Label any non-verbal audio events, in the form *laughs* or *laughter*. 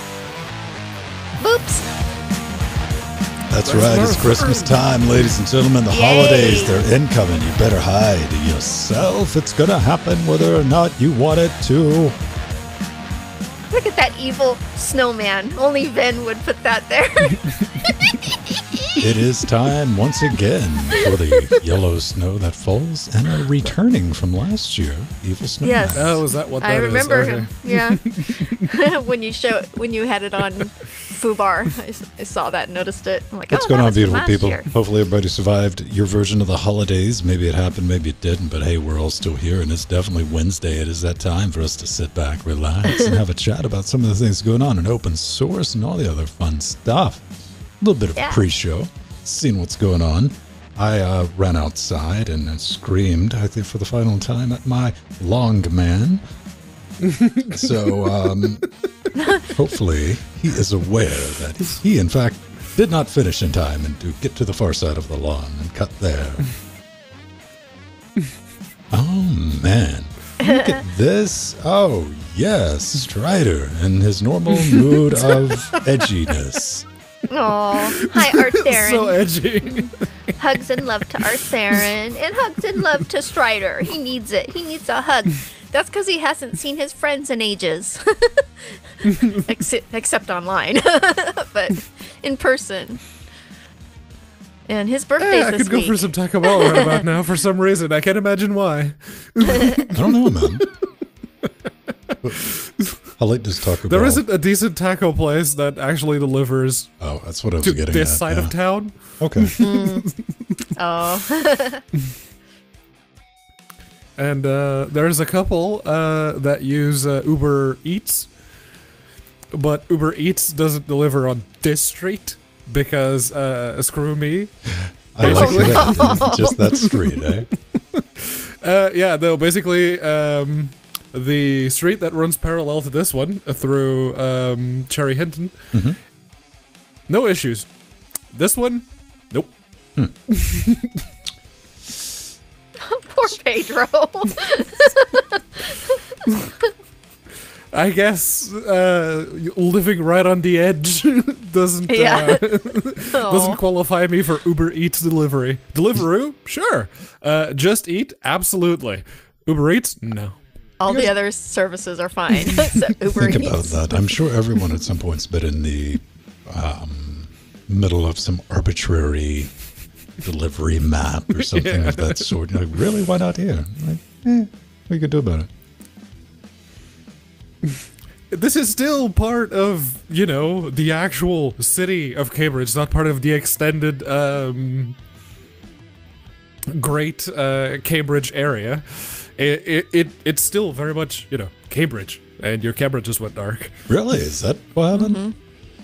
Boops. That's That's right. It's Christmas first- time, ladies and gentlemen. The Yay. holidays, they're incoming. You better hide yourself. It's going to happen whether or not you want it to. Look at that evil snowman. Only Venn would put that there. *laughs* *laughs* It is time once again for the yellow snow that falls and are returning from last year. Evil Snowman. Yes. Oh, is that what that I is? remember Okay. him. Yeah. *laughs* *laughs* when you show when you had it on Fubar, I saw that and noticed it. I'm like, What's oh, going that on, beautiful people? year. Hopefully, everybody survived your version of the holidays. Maybe it happened, maybe it didn't, but hey, we're all still here, and it's definitely Wednesday. It is that time for us to sit back, relax, and have a chat about some of the things going on in open source and all the other fun stuff. A little bit of Yeah. pre show, seeing what's going on. I uh, ran outside and I screamed, I think, for the final time at my long man. *laughs* so, um, hopefully, he is aware that he, in fact, did not finish in time and to get to the far side of the lawn and cut there. *laughs* oh, man. Look at *laughs* this. Oh, yes, Strider in his normal mood of edginess. Aw. Hi, *laughs* Art Theron. So edgy. hugs and love to Art Theron, and hugs and love to Strider. He needs it. He needs a hug. That's because he hasn't seen his friends in ages, *laughs* except, except online, *laughs* but in person. And his birthday. Yeah, I this could go for some Taco Bell right about now for some reason. I can't imagine why. I don't know, man. How like does Taco There Bell? isn't a decent taco place that actually delivers Oh, that's what I was to getting this at. side yeah. of town. Okay. oh, *laughs* *laughs* And uh, there's a couple uh, that use uh, Uber Eats, but Uber Eats doesn't deliver on this street because uh, screw me. *laughs* I like that. Just that street, eh? Uh, yeah, no, basically, um, the street that runs parallel to this one uh, through um, Cherry Hinton, Mhm. no issues. This one, nope. *laughs* poor Pedro. *laughs* I guess uh, living right on the edge *laughs* doesn't Yeah. uh, doesn't qualify me for Uber Eats delivery. Deliveroo, sure. Uh, just eat, absolutely. Uber Eats, no. All the other services are fine. *laughs* except Uber Think about that. I'm sure everyone at some point's been in the um, middle of some arbitrary delivery map or something of that sort. You're like, really? Why not here? Like, eh, what you could do about it? This is still part of, you know, the actual city of Cambridge, not part of the extended, um, great uh, Cambridge area. It, it, it it's still very much, you know, Cambridge, and your camera just went dark. Really? Is that what happened?